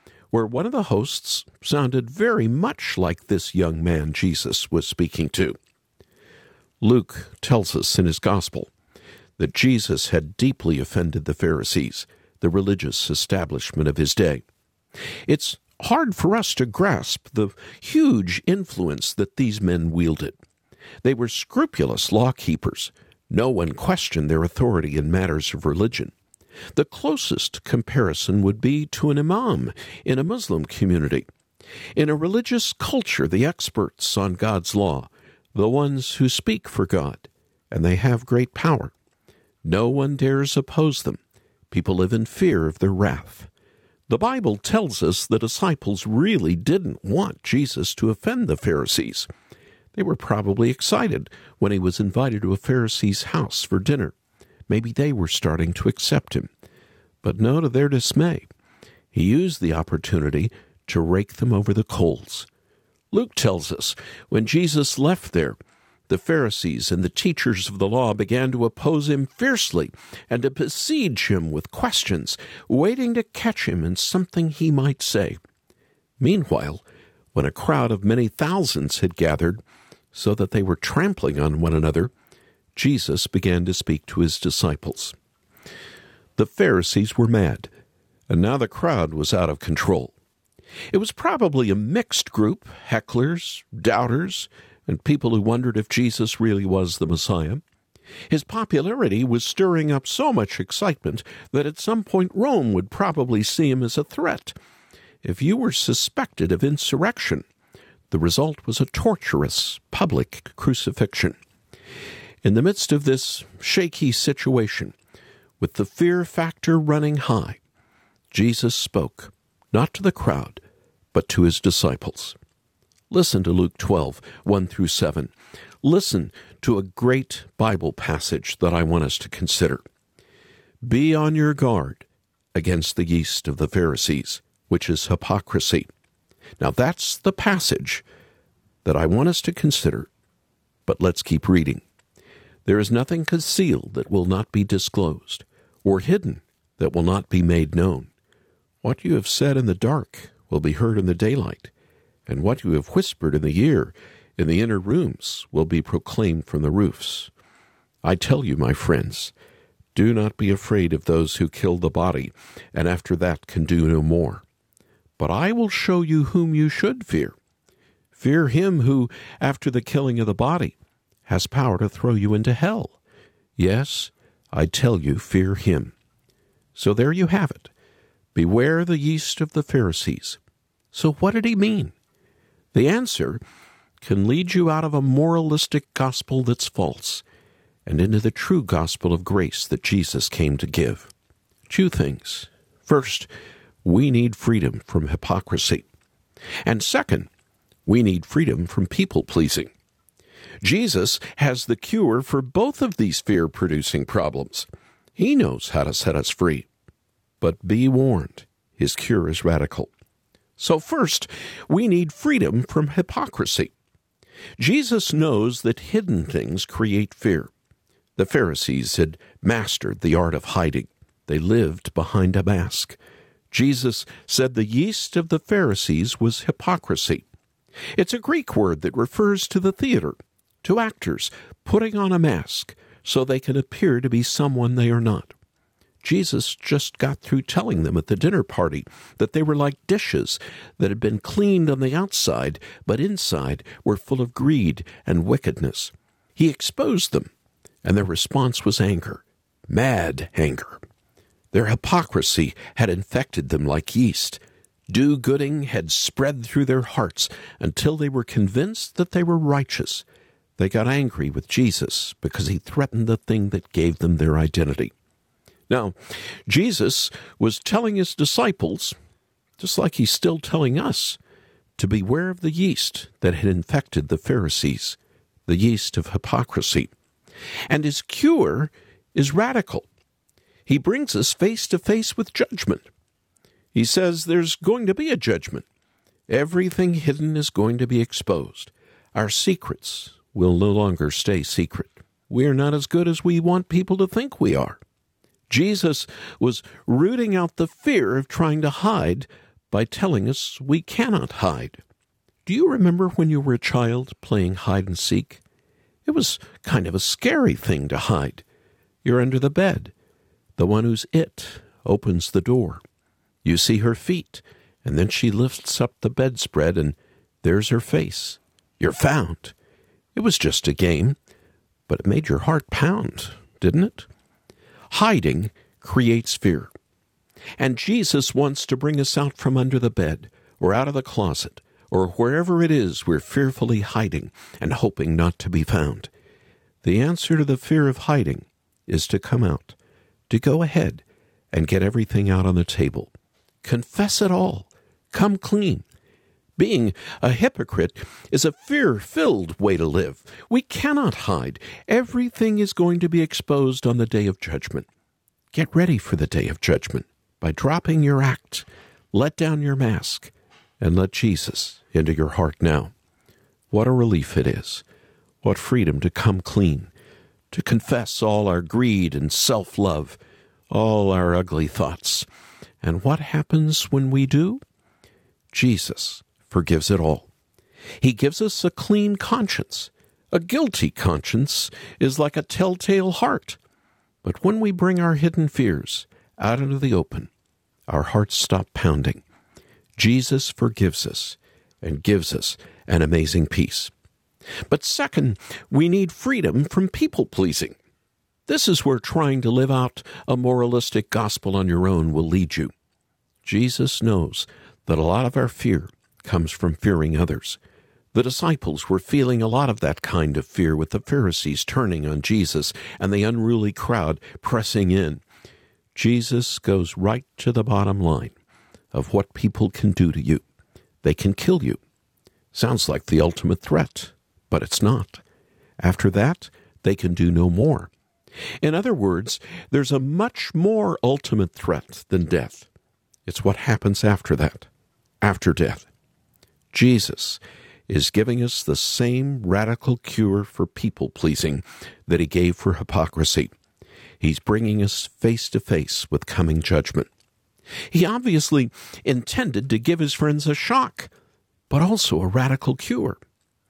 where one of the hosts sounded very much like this young man Jesus was speaking to. Luke tells us in his Gospel that Jesus had deeply offended the Pharisees, the religious establishment of his day. It's hard for us to grasp the huge influence that these men wielded. They were scrupulous law keepers. No one questioned their authority in matters of religion. The closest comparison would be to an imam in a Muslim community. In a religious culture, the experts on God's law, the ones who speak for God, and they have great power. No one dares oppose them. People live in fear of their wrath. The Bible tells us the disciples really didn't want Jesus to offend the Pharisees. They were probably excited when he was invited to a Pharisee's house for dinner. Maybe they were starting to accept him. But no, to their dismay, he used the opportunity to rake them over the coals. Luke tells us when Jesus left there, the Pharisees and the teachers of the law began to oppose him fiercely and to besiege him with questions, waiting to catch him in something he might say. Meanwhile, when a crowd of many thousands had gathered, so that they were trampling on one another, Jesus began to speak to his disciples. The Pharisees were mad, and now the crowd was out of control. It was probably a mixed group hecklers, doubters, and people who wondered if Jesus really was the Messiah. His popularity was stirring up so much excitement that at some point Rome would probably see him as a threat. If you were suspected of insurrection, the result was a torturous public crucifixion. In the midst of this shaky situation, with the fear factor running high, Jesus spoke, not to the crowd, but to his disciples. Listen to Luke 12, 1 through 7. Listen to a great Bible passage that I want us to consider. Be on your guard against the yeast of the Pharisees, which is hypocrisy. Now that's the passage that I want us to consider. But let's keep reading. There is nothing concealed that will not be disclosed, or hidden that will not be made known. What you have said in the dark will be heard in the daylight and what you have whispered in the ear in the inner rooms will be proclaimed from the roofs. I tell you, my friends, do not be afraid of those who kill the body, and after that can do no more. But I will show you whom you should fear. Fear him who, after the killing of the body, has power to throw you into hell. Yes, I tell you, fear him. So there you have it. Beware the yeast of the Pharisees. So what did he mean? The answer can lead you out of a moralistic gospel that's false and into the true gospel of grace that Jesus came to give. Two things. First, we need freedom from hypocrisy. And second, we need freedom from people pleasing. Jesus has the cure for both of these fear producing problems. He knows how to set us free. But be warned, his cure is radical. So, first, we need freedom from hypocrisy. Jesus knows that hidden things create fear. The Pharisees had mastered the art of hiding. They lived behind a mask. Jesus said the yeast of the Pharisees was hypocrisy. It's a Greek word that refers to the theater, to actors putting on a mask so they can appear to be someone they are not. Jesus just got through telling them at the dinner party that they were like dishes that had been cleaned on the outside, but inside were full of greed and wickedness. He exposed them, and their response was anger, mad anger. Their hypocrisy had infected them like yeast. Do gooding had spread through their hearts until they were convinced that they were righteous. They got angry with Jesus because he threatened the thing that gave them their identity. Now, Jesus was telling his disciples, just like he's still telling us, to beware of the yeast that had infected the Pharisees, the yeast of hypocrisy. And his cure is radical. He brings us face to face with judgment. He says there's going to be a judgment. Everything hidden is going to be exposed. Our secrets will no longer stay secret. We are not as good as we want people to think we are. Jesus was rooting out the fear of trying to hide by telling us we cannot hide. Do you remember when you were a child playing hide and seek? It was kind of a scary thing to hide. You're under the bed. The one who's it opens the door. You see her feet, and then she lifts up the bedspread, and there's her face. You're found. It was just a game, but it made your heart pound, didn't it? Hiding creates fear. And Jesus wants to bring us out from under the bed or out of the closet or wherever it is we're fearfully hiding and hoping not to be found. The answer to the fear of hiding is to come out, to go ahead and get everything out on the table. Confess it all. Come clean. Being a hypocrite is a fear filled way to live. We cannot hide. Everything is going to be exposed on the day of judgment. Get ready for the day of judgment by dropping your act. Let down your mask and let Jesus into your heart now. What a relief it is. What freedom to come clean, to confess all our greed and self love, all our ugly thoughts. And what happens when we do? Jesus forgives it all. He gives us a clean conscience. A guilty conscience is like a telltale heart. But when we bring our hidden fears out into the open, our hearts stop pounding. Jesus forgives us and gives us an amazing peace. But second, we need freedom from people pleasing. This is where trying to live out a moralistic gospel on your own will lead you. Jesus knows that a lot of our fear comes from fearing others. The disciples were feeling a lot of that kind of fear with the Pharisees turning on Jesus and the unruly crowd pressing in. Jesus goes right to the bottom line of what people can do to you. They can kill you. Sounds like the ultimate threat, but it's not. After that, they can do no more. In other words, there's a much more ultimate threat than death. It's what happens after that, after death. Jesus is giving us the same radical cure for people pleasing that he gave for hypocrisy. He's bringing us face to face with coming judgment. He obviously intended to give his friends a shock, but also a radical cure.